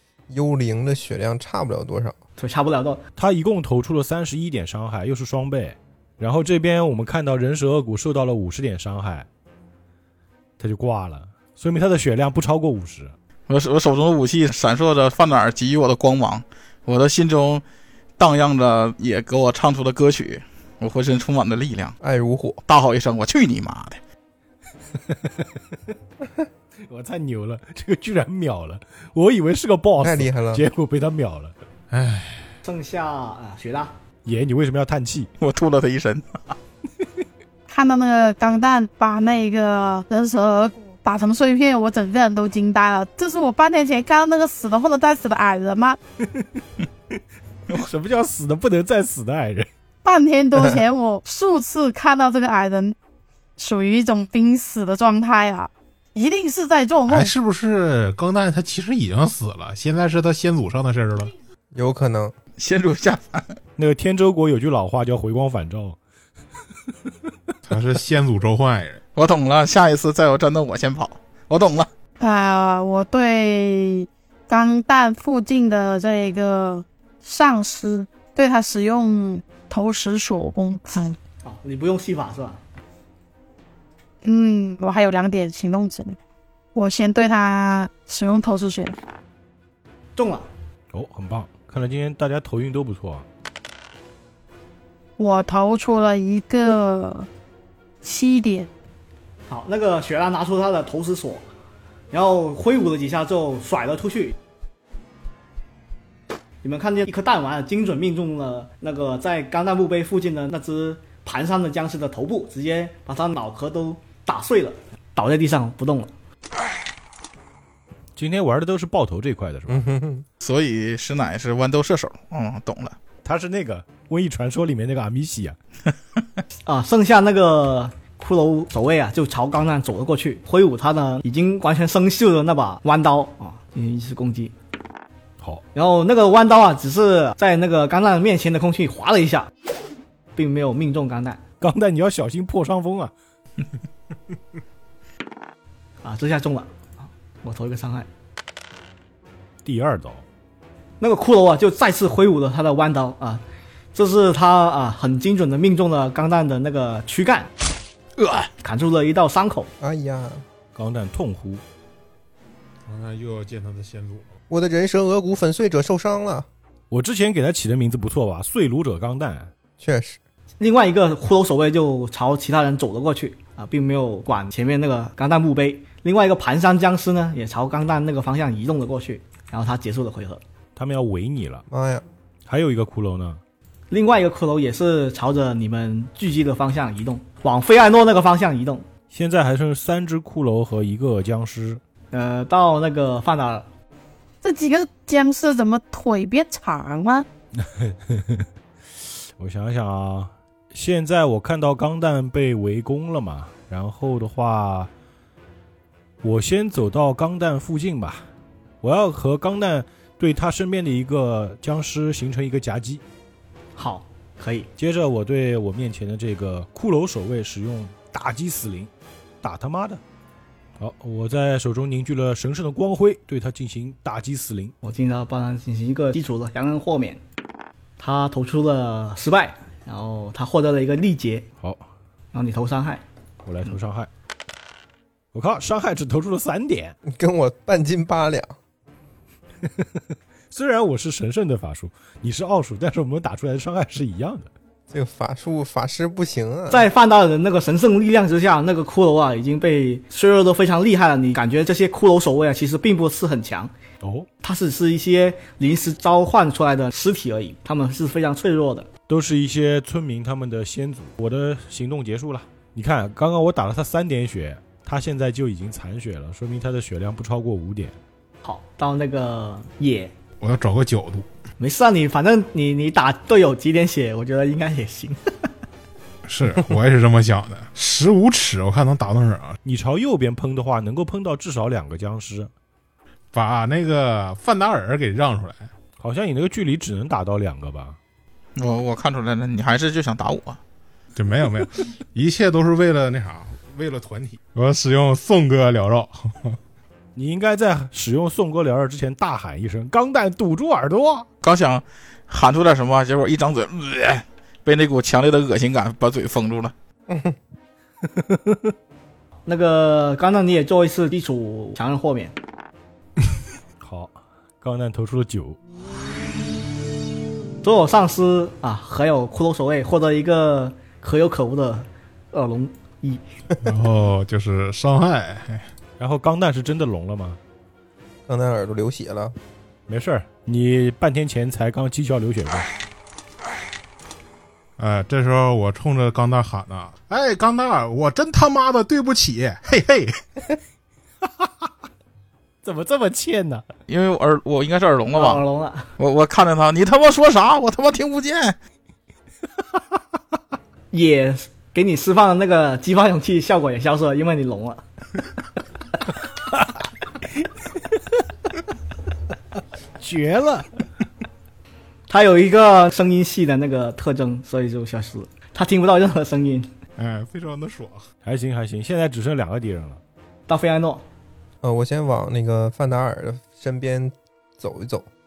幽灵的血量差不了多少。对，差不了多少。他一共投出了三十一点伤害，又是双倍。然后这边我们看到人蛇恶骨受到了五十点伤害，他就挂了，说明他的血量不超过五十。我手我手中的武器闪烁着范哪儿给予我的光芒，我的心中荡漾着也给我唱出了歌曲，我浑身充满了力量，爱如火，大吼一声：“我去你妈的我太牛了， 这个居然秒了，我以为是个 boss，太厉害了！结果被他秒了。剩下啊，雪拉，爷，你为什么要叹气？！” 我吐了他一身。看到那个钢弹把那个人蛇打成碎片，我整个人都惊呆了。这是我半年前看到那个死的或者再死的矮人吗？什么叫死的不能再死的矮人？半天多前，我数次看到这个矮人处于一种濒死的状态啊，一定是在做梦哎，。是不是钢蛋他其实已经死了，现在是他先祖上的事儿了？ 有可能先主下凡，那个天州国有句老话叫回光返照，他是先祖召唤人，我懂了。下一次再有战斗，我先跑。我懂了，啊、我对钢弹附近的这个丧尸对他使用投石锁攻击。哦，你不用戏法是吧？嗯，我还有两点行动指令，我先对他使用投石血。中了，哦，很棒。看来今天大家头运都不错啊。我投出了一个七点，好，那个雪兰拿出她的投石锁，然后挥舞了几下之后甩了出去。你们看见一颗弹丸精准命中了那个在钢弹墓碑附近的那只蹒跚的僵尸的头部，直接把它脑壳都打碎了，倒在地上不动了。今天玩的都是爆头这块的是吧？嗯哼哼，所以石乃是豌豆射手。嗯，懂了。他是那个《瘟疫传说》里面那个阿米西啊，啊，剩下那个骷髅守卫啊，就朝钢弹走了过去，挥舞他的已经完全生锈的那把弯刀啊，进行一次攻击。好，然后那个弯刀啊，只是在那个钢弹面前的空气划了一下，并没有命中钢弹钢蛋你要小心破伤风啊！啊，这下中了啊我投一个伤害。第二刀，那个骷髅啊，就再次挥舞了他的弯刀啊，这是他啊很精准的命中了钢弹的那个躯干，呃，砍出了一道伤口。哎呀，钢蛋痛呼，刚才又要见他的先祖了。我的人蛇额骨粉碎者受伤了，我之前给他起的名字不错吧？碎炉者钢蛋，确实，另外一个骷髅守卫就朝其他人走了过去啊，并没有管前面那个钢弹墓碑。另外一个蹒跚僵尸呢，也朝钢弹那个方向移动了过去，然后他结束了回合。他们要围你了。妈呀，还有一个骷髅呢，另外一个骷髅也是朝着你们聚集的方向移动，往菲艾诺那个方向移动。现在还剩三只骷髅和一个僵尸。呃，到那个范达尔，这几个僵尸怎么腿变长啊了？我想想啊，现在我看到钢蛋被围攻了嘛，然后的话，我先走到钢蛋附近吧，我要和钢蛋对他身边的一个僵尸形成一个夹击，好，可以。接着我对我面前的这个骷髅守卫使用打击死灵，打他妈的！好，我在手中凝聚了神圣的光辉，对他进行打击死灵。我进到帮他进行一个基础的强人豁免，他投出了失败，然后他获得了一个力竭，好，然后你投伤害。我来投伤害。我靠，伤害只投出了三点，跟我半斤八两，虽然我是神圣的法术，你是奥数，但是我们打出来的伤害是一样的。这个法术法师不行啊，在范大人的那个神圣力量之下，那个骷髅啊已经被削弱的非常厉害了。你感觉这些骷髅守卫啊，其实并不是很强，哦，它只是一些临时召唤出来的尸体而已，他们是非常脆弱的。都是一些村民他们的先祖。我的行动结束了，你看，刚刚我打了他三点血，他现在就已经残血了，说明他的血量不超过五点。好，到那个野，我要找个角度，没事啊，你反正你你打队友几点血，我觉得应该也行。是我也是这么想的。 十五尺，我看能打动人啊！你朝右边喷的话，能够喷到至少两个僵尸，把那个范达尔给让出来，好像你那个距离只能打到两个吧？我我看出来了，你还是就想打我。 这没有没有，一切都是为了那啥，为了团体。我要使用宋哥缭绕，你应该在使用宋哥疗二之前大喊一声“钢弹堵住耳朵刚想喊出点什么，结果一张嘴，呃被那股强烈的恶心感把嘴封住了。那个刚刚你也做一次基础强韧豁免，”。好，钢弹投出了九，所有丧尸啊，还有骷髅守卫获得一个可有可无的恶龙一。然后就是伤害，然后钢弹是真的聋了吗？刚才耳朵流血了，没事儿，你半天前才刚七窍流血过。哎，这时候我冲着钢蛋喊呐、哎，钢蛋，我真他妈的对不起，嘿嘿，怎么这么欠呢？因为我耳我应该是耳聋了呃耳吧？聋了，我我看着他，你他妈说啥？我他妈听不见。也给你释放的那个激发勇气效果也消失了，因为你聋了。绝了！它有一个声音系的那个特征，所以就消失了，它听不到任何声音。哎，非常的爽。还行还行，现在只剩两个敌人了。到菲安诺，呃，我先往那个范达尔的身边走一走，